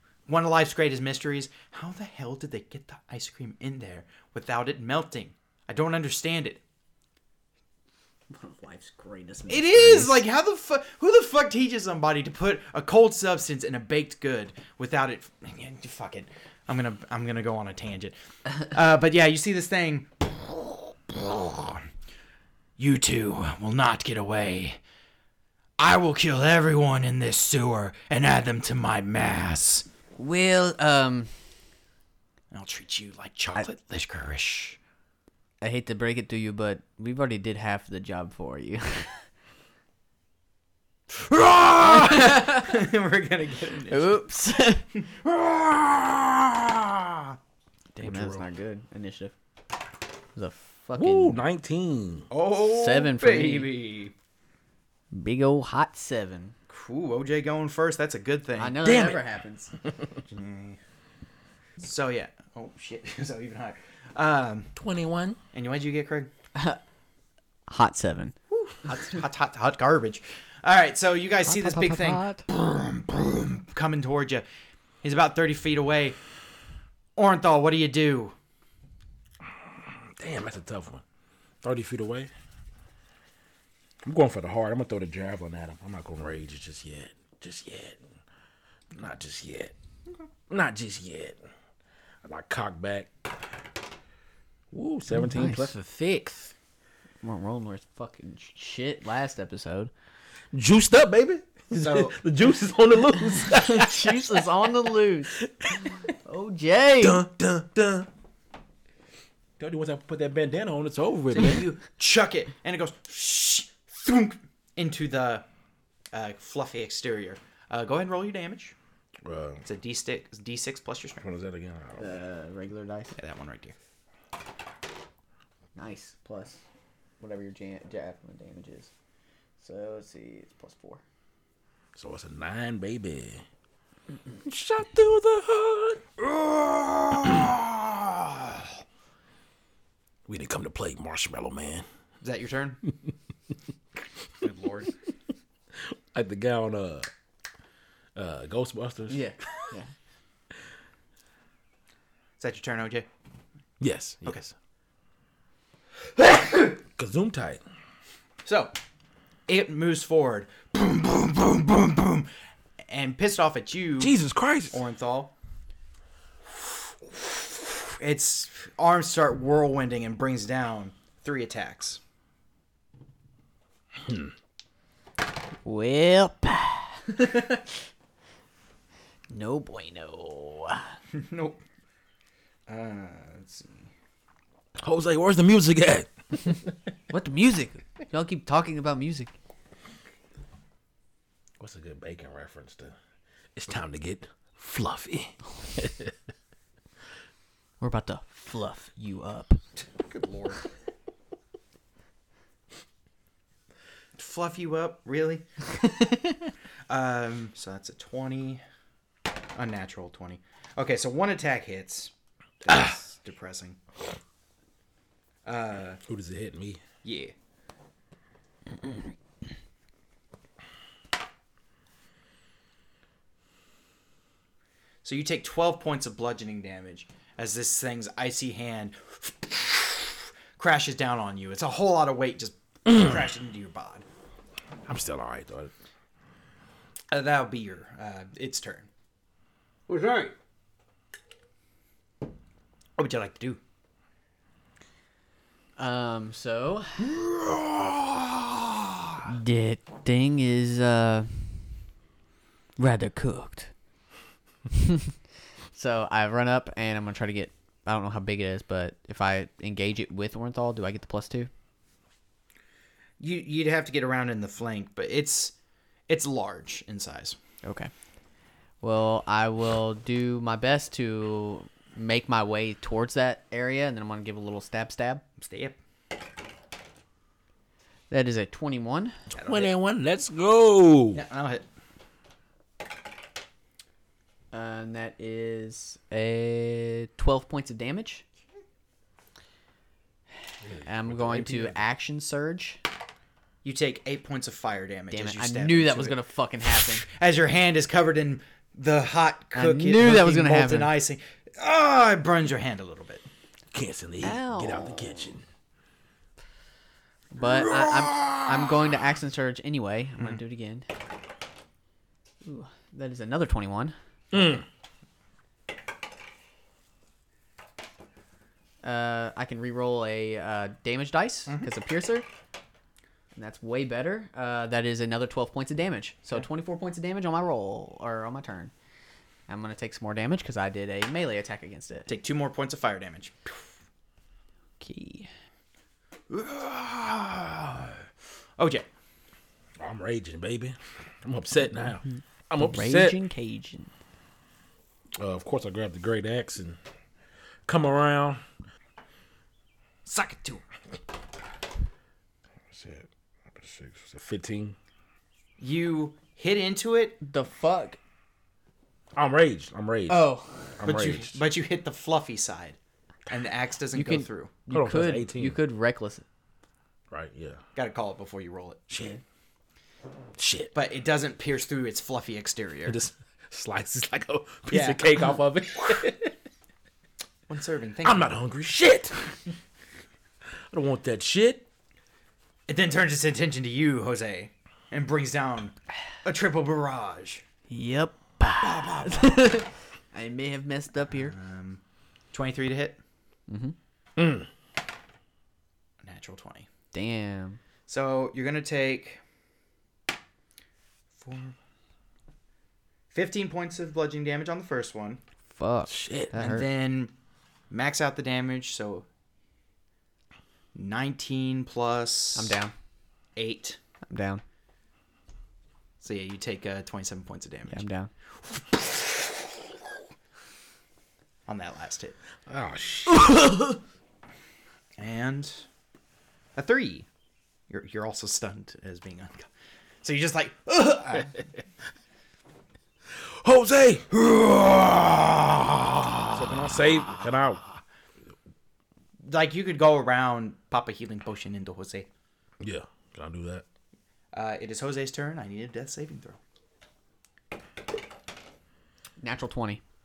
One of life's greatest mysteries: how the hell did they get the ice cream in there without it melting? I don't understand it. One of life's greatest. It is like how the fuck? Who the fuck teaches somebody to put a cold substance in a baked good without it? Man, Fuck it. I'm gonna I'm gonna go on a tangent. Uh, but yeah, you see this thing. You two will not get away. I will kill everyone in this sewer and add them to my mass. Well, um, And I'll treat you like chocolate licorice. I hate to break it to you, but we've already did half the job for you. We're gonna get an Oops. Ah! Damn, that's not good. Initiative. It was a fucking Ooh, nineteen. Oh, Seven for me. baby. big old hot seven. Ooh, OJ going first. That's a good thing. I know Damn that it. never happens. So yeah. Oh shit. so even higher. Um, Twenty-one. and what'd you get, Craig? Hot seven. Hot, hot, hot, hot garbage. All right. So you guys see this big thing coming towards you. He's about thirty feet away. Orenthal, what do you do? Damn, that's a tough one. 30 feet away. I'm going for the hard. I'm going to throw the javelin at him. I'm not going to rage it just yet. Just yet. Not just yet. Not just yet. I like cock back. Ooh, 17 Nice. plus. The sixth. We're rolling with fucking shit last episode. Juiced up, baby. So- the juice is on the loose. Juice is on the loose. Oh, Jay. dun, dun, dun. Told you once I put that bandana on, it's over with, man. You chuck it, and it goes shh, thunk, into the uh, fluffy exterior. Uh, go ahead and roll your damage. Uh, It's a d6, d6 plus your strength. what was that again? I don't know. Uh, regular dice. Yeah, that one right there. Nice. Plus whatever your jam- javelin damage is. So let's see. It's plus four. So it's a nine, baby. Shot through the hood. we didn't come to play marshmallow man. Is that your turn? Good lord. Like the guy on uh, uh, Ghostbusters. Yeah. Yeah. Is that your turn, OJ? Yes. Yes. Kazoom tight. So it moves forward. Boom, boom, boom, boom, boom. And pissed off at you, Jesus Christ. Orenthal. Its arms start whirlwinding and brings down three attacks. Welp. no bueno. Nope. Uh, let's see. Jose, where's the music at? What the music? Y'all keep talking about music. What's a good bacon reference to? It's time to get fluffy. We're about to fluff you up. Good lord. Fluff you up, really? um, so that's a 20. Unnatural 20. Okay, so one attack hits. That's depressing. Who does it hit? Me. Yeah. so you take 12 points of bludgeoning damage as this thing's icy hand crashes down on you. It's a whole lot of weight just crashing into your bod. I'm still all right though. Uh, that'll be your uh, its turn. What's right? What would you like to do? Um, so the thing is uh rather cooked. so I run up and I'm gonna try to get I don't know how big it is, but if I engage it with Orenthal, do I get the plus two? You you'd have to get around in the flank, but it's it's large in size. Okay. Well, I will do my best to make my way towards that area and then I'm gonna give a little stab stab. Stay up. That is a twenty one. Twenty-one. Let's go. Yeah, I'll hit. And that is a 12 points of damage. I'm going to action surge. You take eight points of fire damage. Damn as it. you I stab knew that into was it. going to fucking happen. as your hand is covered in the hot I cookie. knew that was cookie gonna molten happen. icing. Ah, it burns your hand a little bit. Cancel the heat. Ow. Get out the kitchen. But I, I'm, I'm going to action surge anyway. I'm going to do it again. Ooh, that is another 21. Uh, I can reroll a uh, damage dice because a piercer. And that's way better. Uh, that is another 12 points of damage. So 24 points of damage on my roll or on my turn. I'm going to take some more damage because I did a melee attack against it. Take two more points of fire damage. Key. Ah. OJ, I'm raging, baby. I'm upset now. I'm upset. Raging Cajun. Uh, of course, I grab the great axe and come around. suck it to him. Shit. Six, Fifteen. You hit into it, The fuck? I'm raged. I'm raged. Oh. I'm but you raged. but you hit the fluffy side, and the axe doesn't You go can- through. You Hold on, so it's could 18. you could reckless. Right. Yeah. Got to call it before you roll it. Shit. Shit. But it doesn't pierce through its fluffy exterior. It just slices like a piece Yeah. of cake off of it. One serving. Thank I'm you. not hungry. Shit. I don't want that shit. It then turns its attention to you, Jose, and brings down a triple barrage. Yep. I may have messed up here. Twenty-three to hit. Mm-hmm. Mm. Natural twenty. Damn. So you're gonna take four, 15 points of bludgeoning damage on the first one, Fuck. Shit. That and hurt. then max out the damage. So 19 plus I'm down. eight, I'm down. So yeah, you take uh, 27 points of damage I'm down. on that last hit. Oh shit! and a three. You're you're also stunned as being unconscious. So you're just like, Jose. so can I save? Can I? like you could go around, pop a healing potion into Jose. Yeah. Can I do that? Uh, it is Jose's turn. I need a death saving throw. Natural 20.